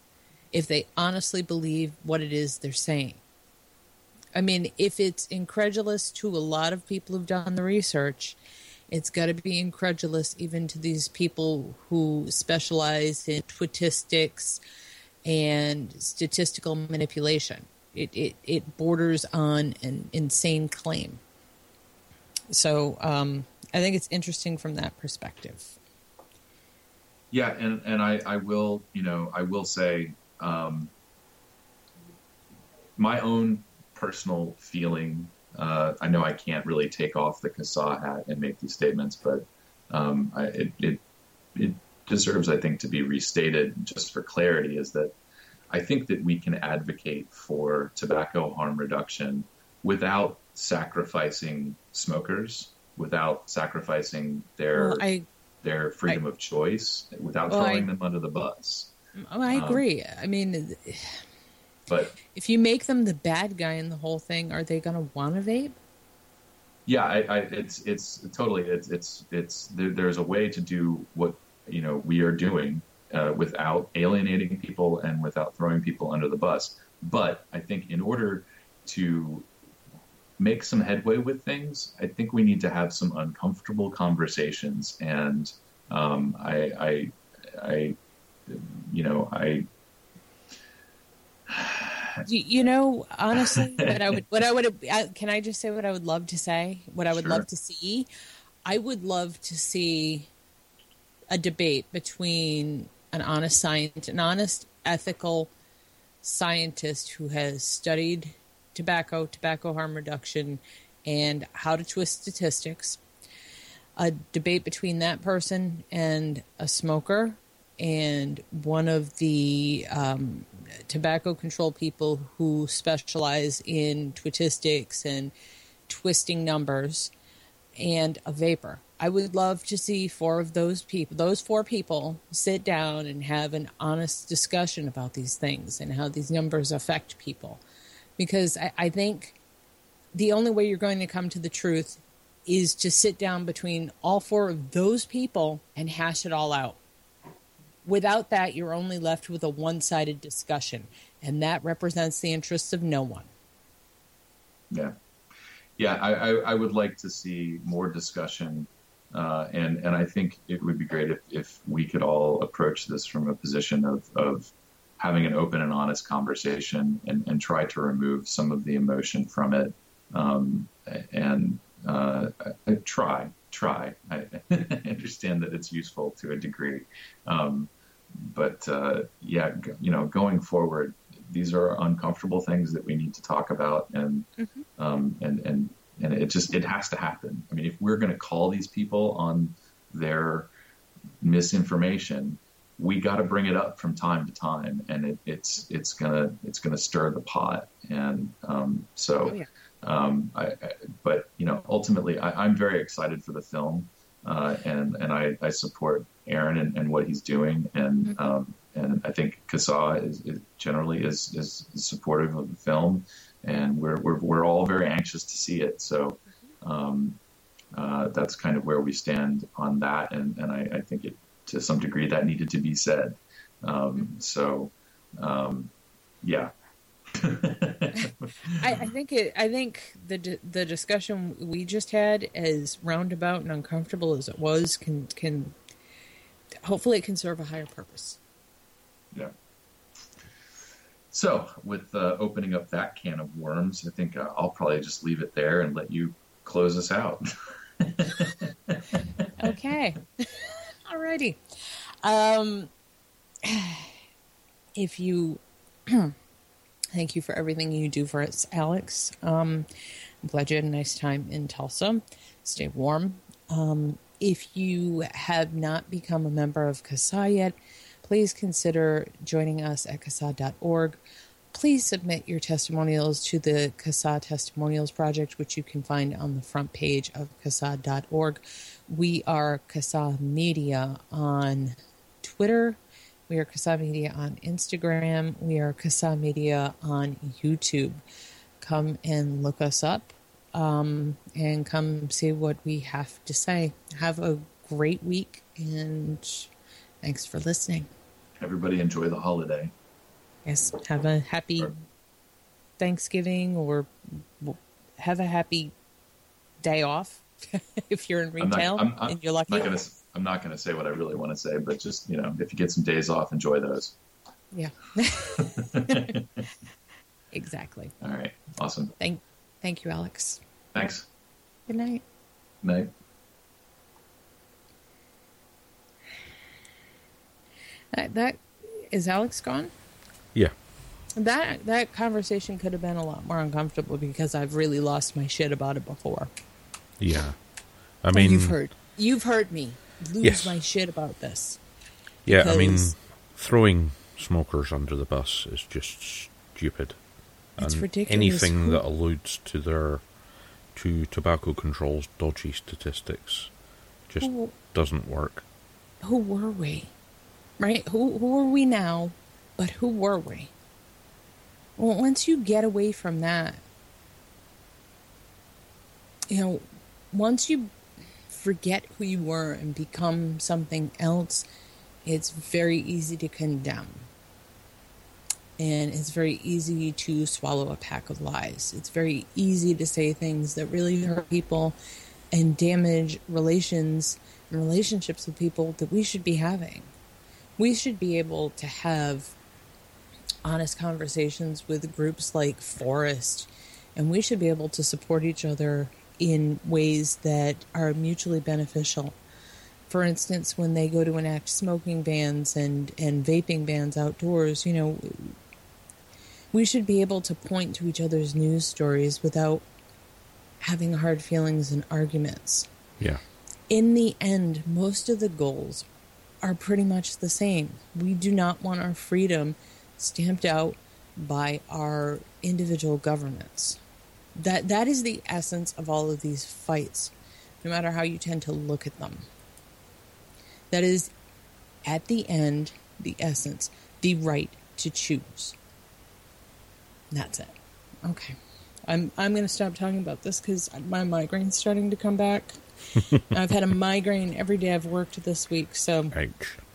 if they honestly believe what it is they're saying? I mean, if it's incredulous to a lot of people who've done the research, it's got to be incredulous even to these people who specialize in twitistics and statistical manipulation. It, it, it borders on an insane claim. So um, I think it's interesting from that perspective. Yeah, and, and I, I will, you know, I will say um, my own personal feeling. Uh, I know I can't really take off the CASAA hat and make these statements, but um, I, it, it, it deserves, I think, to be restated just for clarity is that I think that we can advocate for tobacco harm reduction without sacrificing smokers, without sacrificing their well, I, their freedom I, of choice, without well, throwing I, them under the bus. I agree. Um, I mean, but if you make them the bad guy in the whole thing, are they going to want to vape? Yeah, I, it's it's totally it's it's it's there, there's a way to do what you know we are doing uh, without alienating people and without throwing people under the bus. But I think in order to make some headway with things, I think we need to have some uncomfortable conversations. And um, I, I, I, you know, I. You know, honestly, what I would, what I would, can I just say what I would love to say? What I would sure. love to see? I would love to see a debate between an honest scientist, an honest ethical scientist who has studied tobacco, tobacco harm reduction, and how to twist statistics. A debate between that person and a smoker, and one of the um, tobacco control people who specialize in twitistics and twisting numbers, and a vapor. I would love to see four of those people, those four people, sit down and have an honest discussion about these things and how these numbers affect people. Because I, I think the only way you're going to come to the truth is to sit down between all four of those people and hash it all out. Without that, you're only left with a one sided discussion, and that represents the interests of no one. Yeah. Yeah, I, I, I would like to see more discussion uh, and and I think it would be great if, if we could all approach this from a position of, of having an open and honest conversation and, and try to remove some of the emotion from it. Um, and uh, I, I try, try. I, I understand that it's useful to a degree, um, but uh, yeah, g- you know, going forward, these are uncomfortable things that we need to talk about, and um, and and and it just it has to happen. I mean, if we're going to call these people on their misinformation, we got to bring it up from time to time, and it, it's it's gonna it's gonna stir the pot, and um, so. Oh, yeah. Um, I, I, but you know, ultimately, I, I'm very excited for the film, uh, and and I, I support Aaron and, and what he's doing, and um, and I think CASA is, is generally is, is supportive of the film, and we're we're we're all very anxious to see it. So. Um, uh, that's kind of where we stand on that, and, and I, I think it, to some degree that needed to be said. Um, so, um, yeah, I, I think it. I think the the discussion we just had, as roundabout and uncomfortable as it was, can can hopefully it can serve a higher purpose. Yeah. So, with uh, opening up that can of worms, I think uh, I'll probably just leave it there and let you close us out. Okay. Alrighty. Um, if you thank you for everything you do for us, Alex. Um, I'm glad you had a nice time in Tulsa. Stay warm. Um, if you have not become a member of CASA yet, please consider joining us at CASA.org. Please submit your testimonials to the CASA Testimonials Project, which you can find on the front page of CASA.org. We are CASA Media on Twitter. We are CASA Media on Instagram. We are CASA Media on YouTube. Come and look us up um, and come see what we have to say. Have a great week and thanks for listening. Everybody enjoy the holiday. Yes, have a happy. Thanksgiving or have a happy day off if you're in I'm not, retail I'm, I'm and you're lucky. not gonna. I'm not gonna say what I really want to say, but just you know, if you get some days off, enjoy those. Yeah. exactly. All right, awesome. Thank thank you, Alex. Thanks. Good night. Night. That, that is Alex gone? Yeah. That that conversation could have been a lot more uncomfortable because I've really lost my shit about it before. Yeah. I mean, you've heard you've heard me lose Yes. my shit about this. yeah, I mean, throwing smokers under the bus is just stupid. It's ridiculous. anything Who- that alludes to their to tobacco control's dodgy statistics just Who- doesn't work. Who were we? Right? Who who are we now? But who were we? Well, once you get away from that, you know, once you forget who you were and become something else, it's very easy to condemn. And it's very easy to swallow a pack of lies. It's very easy to say things that really hurt people and damage relations and relationships with people that we should be having. We should be able to have honest conversations with groups like Forest, and we should be able to support each other in ways that are mutually beneficial. For instance, when they go to enact smoking bans and, and vaping bans outdoors, you know, we should be able to point to each other's news stories without having hard feelings and arguments. Yeah. In the end, most of the goals are pretty much the same. We do not want our freedom stamped out by our individual governments. That that is the essence of all of these fights, no matter how you tend to look at them. That is at the end the essence, the right to choose. That's it. Okay. I'm I'm going to stop talking about this cuz my migraine's starting to come back. I've had a migraine every day I've worked this week, so